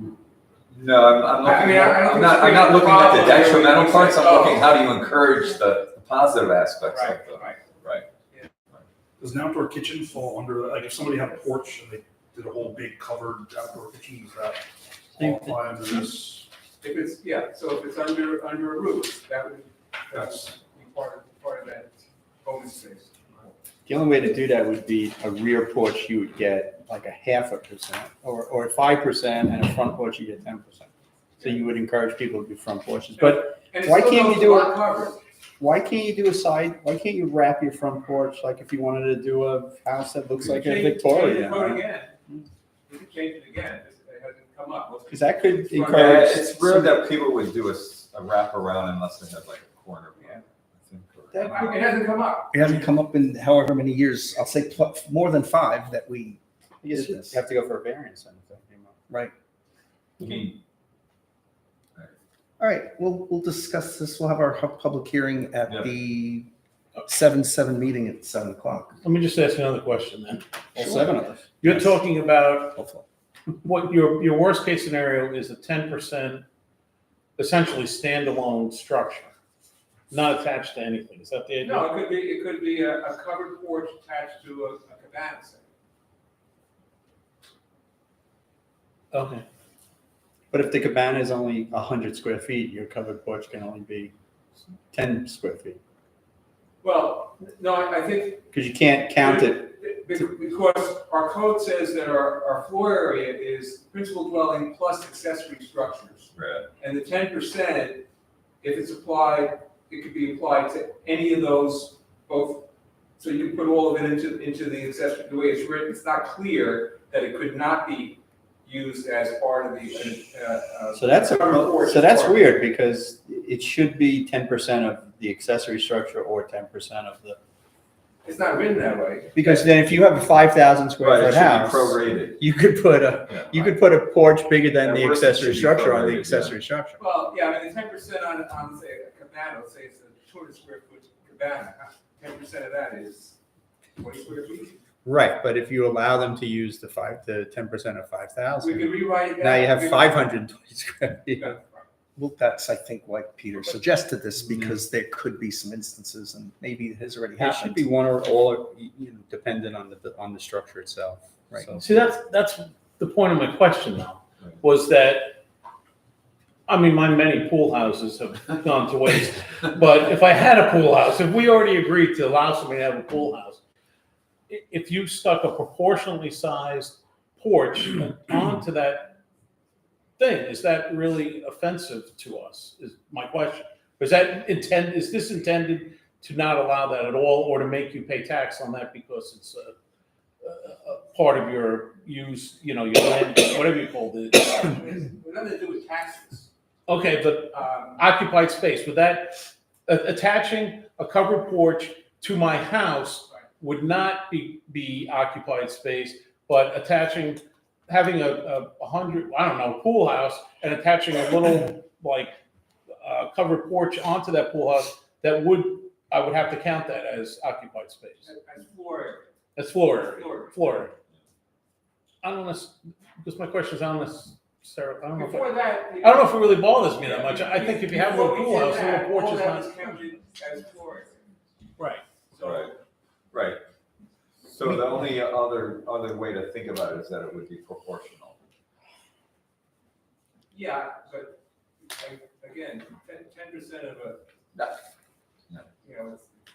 No, I'm, I'm I mean, looking, I- I don't I'm not, I'm think not it's looking at the a problem. detrimental parts, I'm Oh. looking, how do you encourage the the positive aspects of Right, the, right. Does an outdoor kitchen fall under, like, if somebody had a porch and they did a whole big covered outdoor kitchen, does that Think that- qualify under this? If it's, yeah, so if it's under, under a roof, that would, that's That's- part of, part of that open space. The only way to do that would be a rear porch, you would get like a half a percent, or, or five percent, and a front porch, you get ten percent. So you would encourage people to do front porches, but And it Why still can't we goes to do lot it- coverage. why can't you do a side, why can't you wrap your front porch, like if you wanted to do a house that looks like a Change- change the Victorian? code right? again. We can change it again, This- it hasn't come up. Let's- Cause that Yeah, could Yeah, encourage. it's rare that people would do a, s- a wraparound unless they had like a corner. one, Yeah. I think, or- That- It hasn't come up. It hasn't come up in however many years, I'll say pl- more than five that we, I guess you have to go for a variance. then, if that came up. I mean, all right, we'll, we'll discuss this. We'll have our hu- public hearing Yeah. at the seven, seven meeting at seven o'clock. Let me just ask another question then. All seven of us. You're talking about Hopefully. what your, your worst case scenario is a ten percent essentially standalone structure, not attached to anything. Is that the idea? No, it could be, it could be a, a covered porch attached to a, a cabana set. Okay. But if the cabana is only a hundred square feet, your covered porch can only be ten square feet, Well, no, I I think. because you can't count it Be- Because our code says that our, our floor area is principal dwelling plus accessory structures. Right. And the ten percent, if it's applied, it could be applied to any of those both. So you put all of it into, into the accessory, the way it's written, it's not clear that it could not be used as part of the, uh, uh. So that's, a- covered porch so that's part. weird because it should be ten percent of the accessory structure or ten percent of the, It's not written that way. because then if you have a five thousand square Right, it foot should be house, prorated. you could put a, Yeah. you could put a porch bigger than At the worst, it should accessory be structure on prorated, the yeah. accessory structure. Well, yeah, I mean, the ten percent on, on, say, a cabana, let's say it's a two hundred square foot cabana, ten percent of that is twenty square feet. Right, but if you allow them to use the five, the ten percent of five We could thousand, rewrite it. now you have We- five hundred and twenty square feet. Yeah. Well, that's, I think, why Peter suggested this, because there could be some instances, and maybe it has already It should happened. be one or all, you know, dependent on the, on the structure itself. Right. So- See, that's, that's the point of my question though, Right. was that, I mean, my many pool houses have gone to waste. But if I had a pool house, if we already agreed to allow somebody to have a pool house, i- if you stuck a proportionally sized porch onto that thing, is that really offensive to us? Is my question. Is that intend, is this intended to not allow that at all or to make you pay tax on that because it's a, a, a part of your use, you know, your land, use, whatever you call it? It's Nothing to do with taxes. Okay, but Um, occupied space, would that, a- attaching a covered porch to my house would not be, be occupied space, but attaching, having a, a a hundred, I don't know, pool house and attaching a little, like, uh, covered porch onto that pool house, that would, I would have to count that as occupied space. As floor, That's floor area. floor. Florida. I don't know, because my question is, I don't necessarily, I don't know, if I- Before that. I don't know if it really bothers me that much. I think if you have a little pool house, a little porch All is that was not. counted as floor. Right. So, Right. So the only other, other way to think about it is that it would be proportional. yeah, but like, again, ten, ten percent of a. No. No. You know, it's